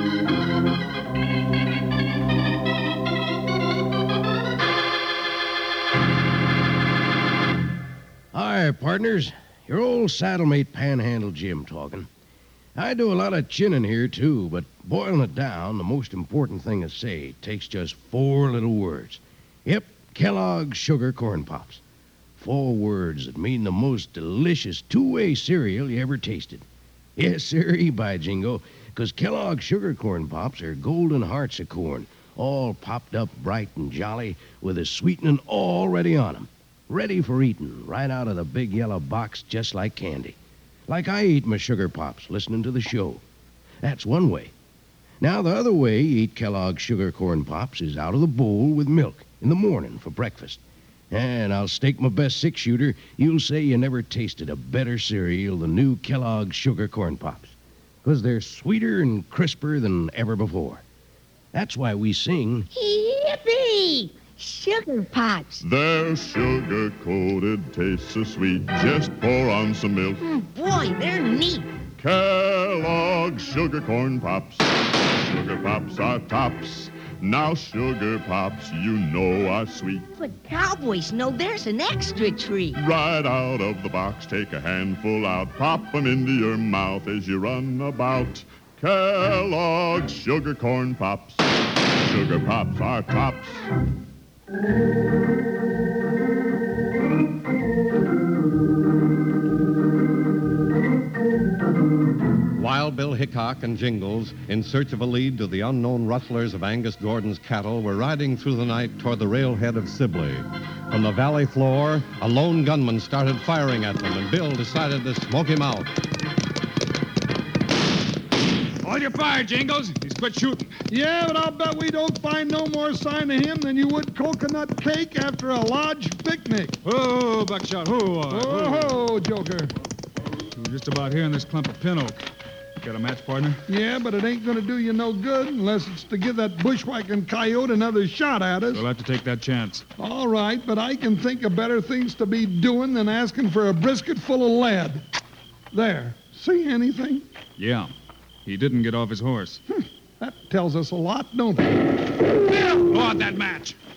Hi, partners. Your old saddlemate Panhandle Jim talking. I do a lot of chinning here, too, but boiling it down, the most important thing to say takes just four little words. Yep, Kellogg's Sugar Corn Pops. four words that mean the most delicious two way cereal you ever tasted. Yes, sirree, by jingo, 'cause Kellogg's sugar corn pops are golden hearts of corn, all popped up bright and jolly with a sweetening already on 'em, Ready for eating, right out of the big yellow box, just like candy. Like I eat my sugar pops listening to the show. That's one way. Now, the other way you eat Kellogg's sugar corn pops is out of the bowl with milk in the morning for breakfast. And I'll stake my best six shooter, you'll say you never tasted a better cereal than new Kellogg's sugar corn pops. Because they're sweeter and crisper than ever before. That's why we sing, Yippee! Sugar pops. Their sugar coated taste so sweet. Just pour on some milk. Mm, Boy, they're neat. Kellogg's sugar corn pops. Sugar pops are tops. Now sugar pops, you know are sweet. But cowboys know there's an extra treat. Right out of the box, take a handful out. Pop 'em into your mouth as you run about. Kellogg's sugar corn pops. Sugar pops are tops. Wild Bill Hickok and Jingles, in search of a lead to the unknown rustlers of Angus Gordon's cattle, were riding through the night toward the railhead of Sibley. From the valley floor, a lone gunman started firing at them, and Bill decided to smoke him out. Hold your fire, Jingles. He's quit shooting. Yeah, but I'll bet we don't find no more sign of him than you would coconut cake after a lodge picnic. Oh, buckshot. Oh, uh, oh. Oh, ho, Joker. We were just about here in this clump of pin oak. Got a match, partner? Yeah, but it ain't gonna do you no good unless it's to give that bushwhacking coyote another shot at us. We'll have to take that chance. All right, but I can think of better things to be doing than asking for a brisket full of lead. There. See anything? Yeah. He didn't get off his horse. That tells us a lot, don't it? Blow out that match.